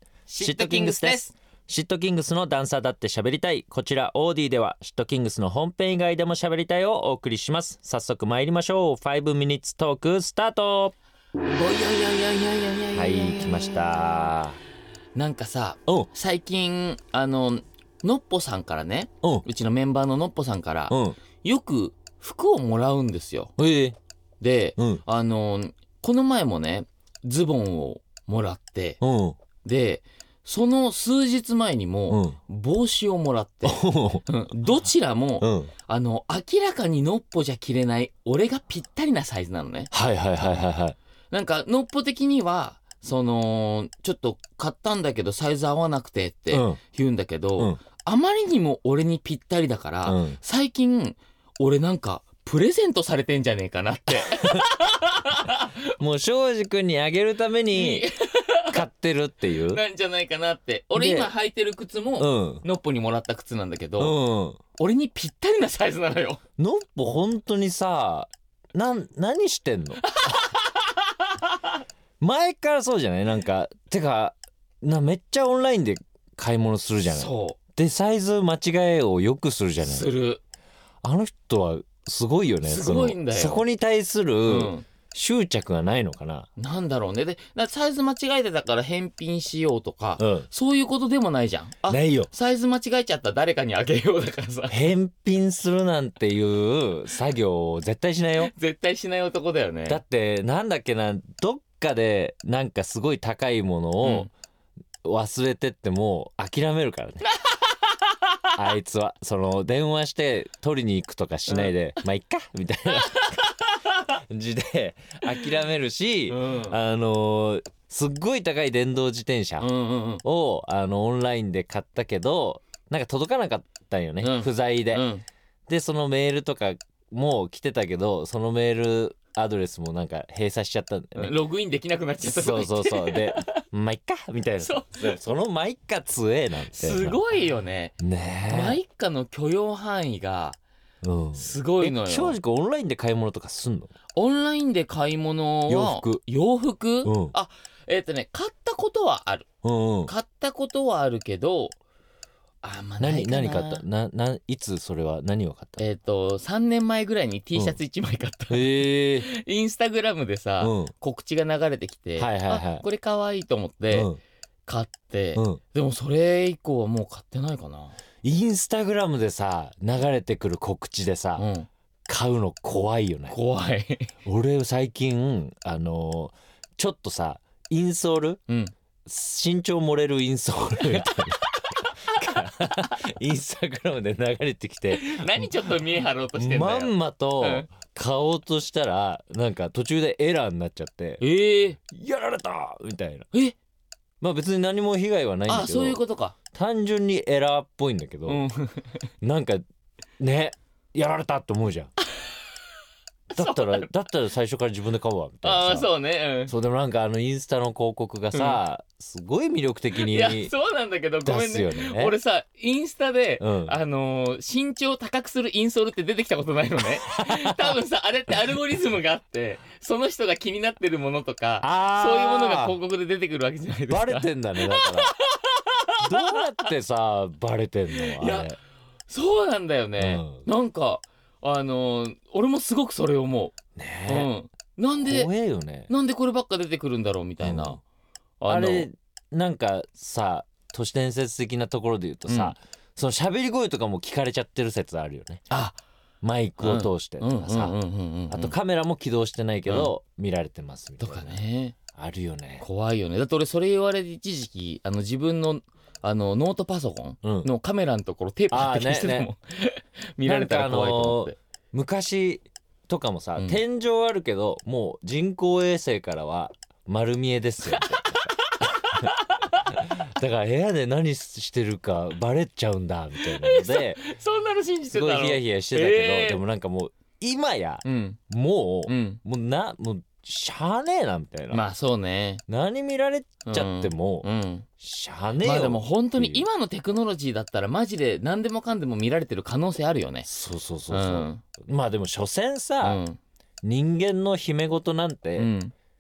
シットキングスですシットキングスのダンサーだって喋りたいこちらオーディではシットキングスの本編以外でも喋りたいをお送りします早速参りましょう5 minutes トークスタートおいおいおいおいおいおいおいおいおいおいはい来ましたなんかさおう最近あののっぽさんからねおううちのメンバーののっぽさんからうんよく服をもらうんですよええでうんあのこの前もねズボンをもらってうんでその数日前にうもん帽子をもらっておうんどちらうもうんあの明らかにのっぽじゃ着れない俺がぴったりなサイズなのねはいはいはいはいはいなんか、のっぽ的には、その、ちょっと買ったんだけどサイズ合わなくてってうん言うんだけど、うんあまりにも俺にぴったりだから、うん最近、俺なんか、プレゼントされてんじゃねえかなって。もう庄司君にあげるために買ってるっていう なんじゃないかなって。俺で今履いてる靴うも、んのっぽにもらった靴なんだけうど、ん俺にぴったりなサイズなのよ。のっぽ本当にさなん何して んの前からそうじゃないなんかてかなめっちゃオンラインで買い物するじゃないそでサイズ間違えをよくするじう。ゃないする。あの人はすごいよねすごいんだよそのそこに対すうるん。執着がないのかななんだろうね。で、なサイズ間違えてたから返品しようとか、うん、そういうことでもないじゃん。あ、ないよサイズ間違えちゃった誰かにあげようだからさ 返品するなんていう作業を絶対しないよ絶対しない男だよねだってなんだっけなどっかでなんかすごい高いものうをん忘れてってもう諦める からねあいつはその電話して取りに行くとかしないで、まあいっかみたい な感じで諦めるし、うんあのーすっごい高い電動自転車うんうんうんを、あのオンラインで買ったけどなんか届かなかったんよね、うん不在で。うんでそのメールとかも来てたけどそのメールアドレスもなんか閉鎖しちゃったんだよね。ログインできなくなっちゃったそうそうそう で「まあいっか」みたいなそうその「まあいっか」強えなんて すごいよねねえ、マイカの許容範囲がうん、すごいのえ庄よ司君オンラインで買い物とかすんのオンラインで買い物は洋服洋服うんあえっとね買ったことはあるうん、うん、買ったことはあるけどあんまな何いかな何買ったなないつそれは何を買ったえっと3年前ぐらいに T シャツ1枚買ったええインスタグラムでさうん告知が流れてきて、はいはいはいあこれ可愛いと思っうてん買って、うん、でもそれ以降はもう買ってないかな、インスタグラムでさ流れてくる告知でさ、うん、買うの怖いよね怖い、 俺最近あのーちょっとさインソールうん、身長漏れるインソールみたい なインスタグラムで流れてきて何ちょっと見え張ろうとしてんだまよ、んまとうん買おうとしたらなんか途中でエラーになっちゃってええ「やられた!」みたいなえまあ別に何も被害はないんだあけそういうどことか、単純にエラーっぽいんだけうどん、なんかねやられたって思う じゃん。だったらだったら最初から自分で買うわみたいなあさあそうね、そうでもなんかあのインスタの広告がさ、すごい魅力的うん、にいやそうなんだけどご出めんすねよね。俺さインスタで、うんあのー身長高くするインソールって出てきたことないの ね多分さあれってアルゴリズムがあってその人が気になってるものとかあーそういうものが広告で出てくるわけじゃないですか。バレてんだねだから。どうやってさバレてんのあれ。そうなんだよね。うなんか、あのー俺もすごくそれ思う。ねうん。なんで、怖えよね。なんでこればっか出てくるんだろうみたいな。うんのあれなんかさ都市伝説的なところで言うとさ、その喋り声とかも聞かれちゃってる説あるよね。あ、マイクを通してうんとうんかうんさ、うんうんうん。あとカメラも起動してないけど、見られてますみたといな。かね。あるよね。怖いよね。だって俺それ言われて一時期、あの自分の、あのノートパソコンうん。のカメラのところテープ貼ってきしてたもん。あー 見られたら怖いと思って。昔とかもさ、うん天井あるけどもう人工衛星からは丸見えですよ みたいなだから部屋で何してるかバレちゃうんだみたいなのでそんなの信じすてたごいのヒヤヒヤしてたけど、えーでもなんかもう今やうん。もう、うん。もうなもうしゃあねえなみたいな、まあそうね。何見られちゃっても、うん。しゃあねえよ、まあでも本当にっていう今のテクノロジーだったらマジで何でもかんでも見られてる可能性あるよね。そうそうそうそう、まあでも所詮うさ、ん。人間の秘め事なんうて、ん。